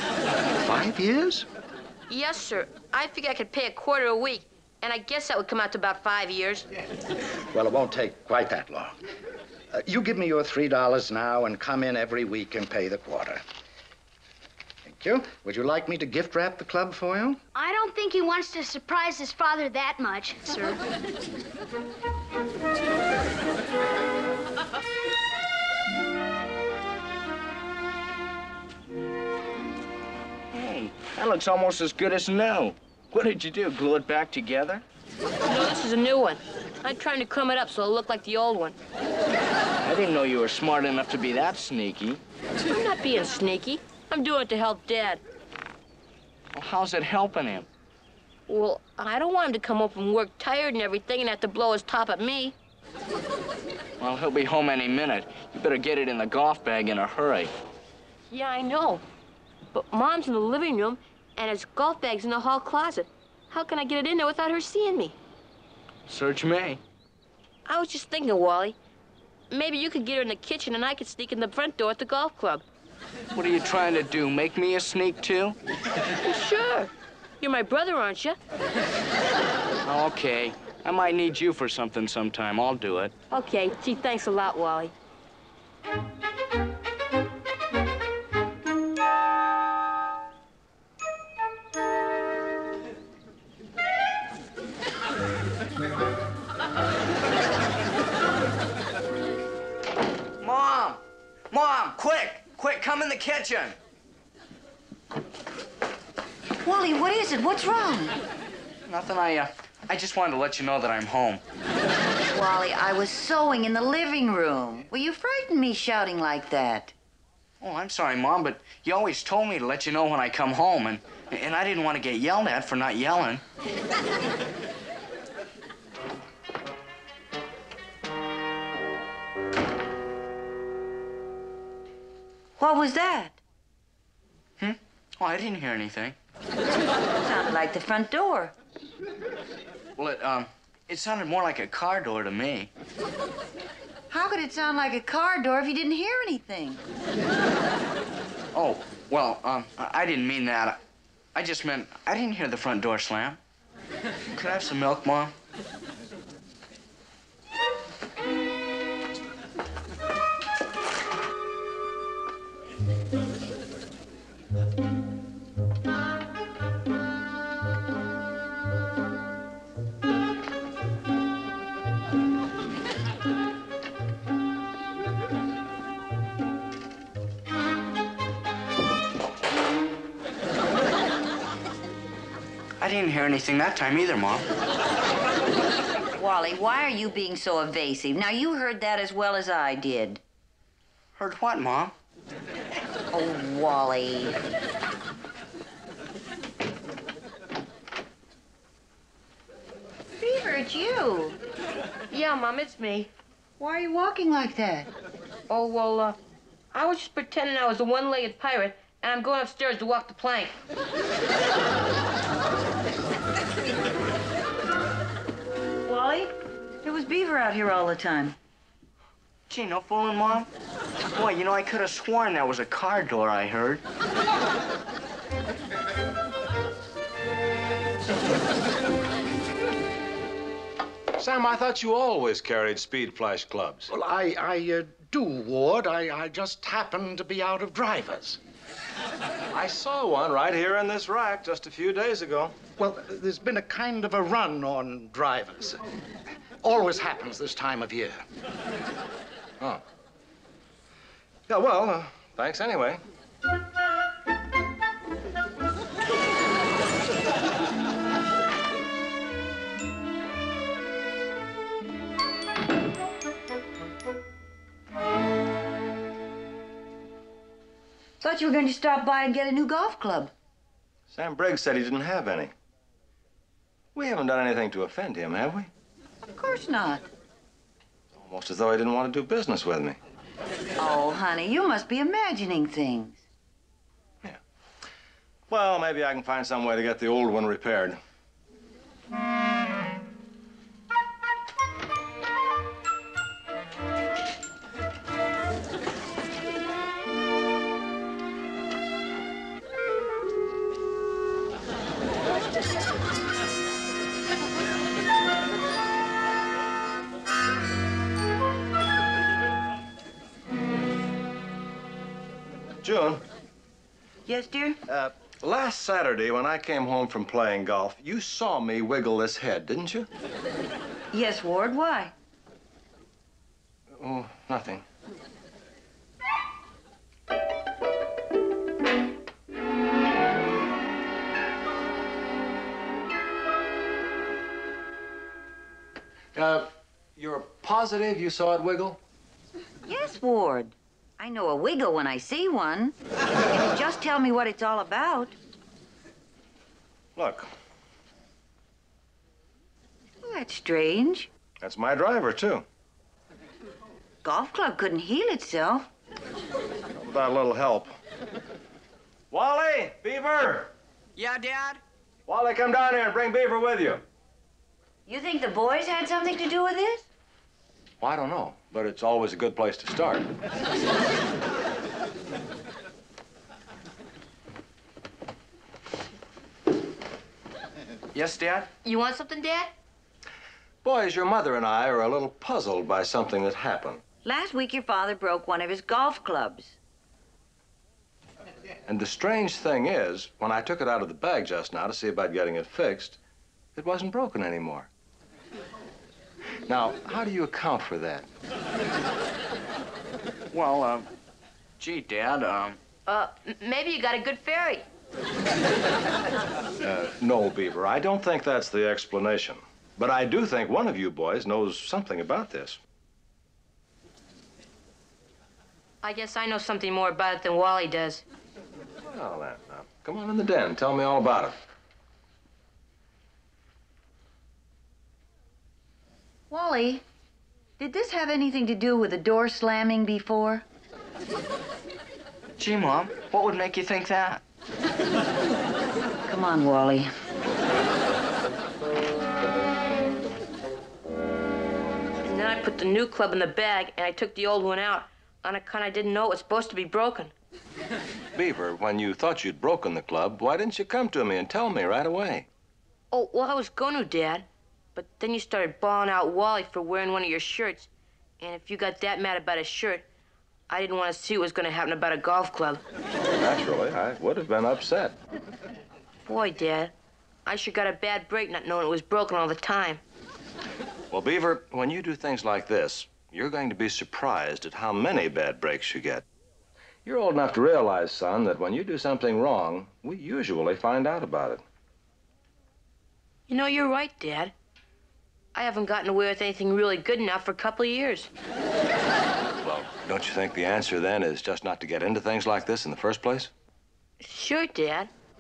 Five years? Yes, sir. I figure I could pay a quarter a week, and I guess that would come out to about five years. Well, it won't take quite that long. Uh, you give me your $3 now and come in every week and pay the quarter. Thank you. Would you like me to gift wrap the club for you? I don't think he wants to surprise his father that much, sir. that looks almost as good as new. What did you do, glue it back together? No, this is a new one. I'm trying to crumb it up so it'll look like the old one. I didn't know you were smart enough to be that sneaky. I'm not being sneaky. I'm doing it to help Dad. Well, how's it helping him? Well, I don't want him to come home from work tired and everything and have to blow his top at me. Well, he'll be home any minute. You better get it in the golf bag in a hurry. Yeah, I know. But Mom's in the living room, and his golf bag's in the hall closet. How can I get it in there without her seeing me? Search me. I was just thinking, Wally. Maybe you could get her in the kitchen and I could sneak in the front door at the golf club. What are you trying to do? Make me a sneak too? Well, sure. You're my brother, aren't you? Okay. I might need you for something sometime. I'll do it. Okay. Gee, thanks a lot, Wally. Nothing, I, uh, I just wanted to let you know that I'm home. Wally, I was sewing in the living room. Well, you frightened me shouting like that. Oh, I'm sorry, Mom, but you always told me to let you know when I come home, and, and I didn't want to get yelled at for not yelling. What was that? Hmm? Oh, I didn't hear anything. Sounded like the front door. Well, it, um, it sounded more like a car door to me. How could it sound like a car door if you didn't hear anything? Oh, well, um, I didn't mean that. I just meant I didn't hear the front door slam. Could I have some milk, Mom? Didn't hear anything that time either, Mom. Wally, why are you being so evasive? Now, you heard that as well as I did. Heard what, Mom? Oh, Wally. Beaver, it's you. Yeah, Mom, it's me. Why are you walking like that? Oh, well, uh, I was just pretending I was a one-legged pirate, and I'm going upstairs to walk the plank. Was Beaver out here all the time. Gee, no fooling, Mom. Boy, you know, I could have sworn that was a car door I heard. Sam, I thought you always carried speed flash clubs. Well, I, I uh, do, Ward. I, I just happened to be out of drivers. I saw one right here in this rack just a few days ago. Well, there's been a kind of a run on drivers. Always happens this time of year. Oh. Yeah, well, uh, thanks anyway. Thought you were going to stop by and get a new golf club. Sam Briggs said he didn't have any. We haven't done anything to offend him, have we? Of course not. Almost as though he didn't want to do business with me. Oh, honey, you must be imagining things. Yeah. Well, maybe I can find some way to get the old one repaired. Yes, dear? uh, last Saturday when I came home from playing golf, you saw me wiggle this head, didn't you? Yes, Ward, why? Oh, nothing. Uh, you're positive you saw it wiggle? Yes, Ward. I know a wiggle when I see one. If you just tell me what it's all about. Look, Oh, that's strange. that's my driver, too. Golf club couldn't heal itself. Without a little help. Wally, Beaver. Yeah, Dad? Wally, come down here and bring Beaver with you. You think the boys had something to do with this? Well, I don't know, but it's always a good place to start. Yes, Dad? You want something, Dad? Boys, your mother and I are a little puzzled by something that happened. Last week, your father broke one of his golf clubs. And the strange thing is, when I took it out of the bag just now to see about getting it fixed, it wasn't broken anymore. Now, how do you account for that? Well, um, gee, Dad, um, Uh, maybe you got a good fairy. Uh, no, Beaver, I don't think that's the explanation. But I do think one of you boys knows something about this. I guess I know something more about it than Wally does. Well, then, now, come on in the den. Tell me all about it. Wally, did this have anything to do with the door slamming before? gee, Mom, what would make you think that? Come on, Wally. And then I put the new club in the bag and I took the old one out on account I didn't know it was supposed to be broken. Beaver, when you thought you'd broken the club, why didn't you come to me and tell me right away? Oh, well, I was going to, Dad. But then you started bawling out Wally for wearing one of your shirts. And if you got that mad about a shirt, I didn't want to see what was going to happen about a golf club. Naturally, I would have been upset. Boy, Dad, I sure got a bad break not knowing it was broken all the time. Well, Beaver, when you do things like this, you're going to be surprised at how many bad breaks you get. You're old enough to realize, son, that when you do something wrong, we usually find out about it. You know, you're right, Dad. I haven't gotten away with anything really good enough for a couple of years. Well, don't you think the answer then is just not to get into things like this in the first place? Sure, Dad.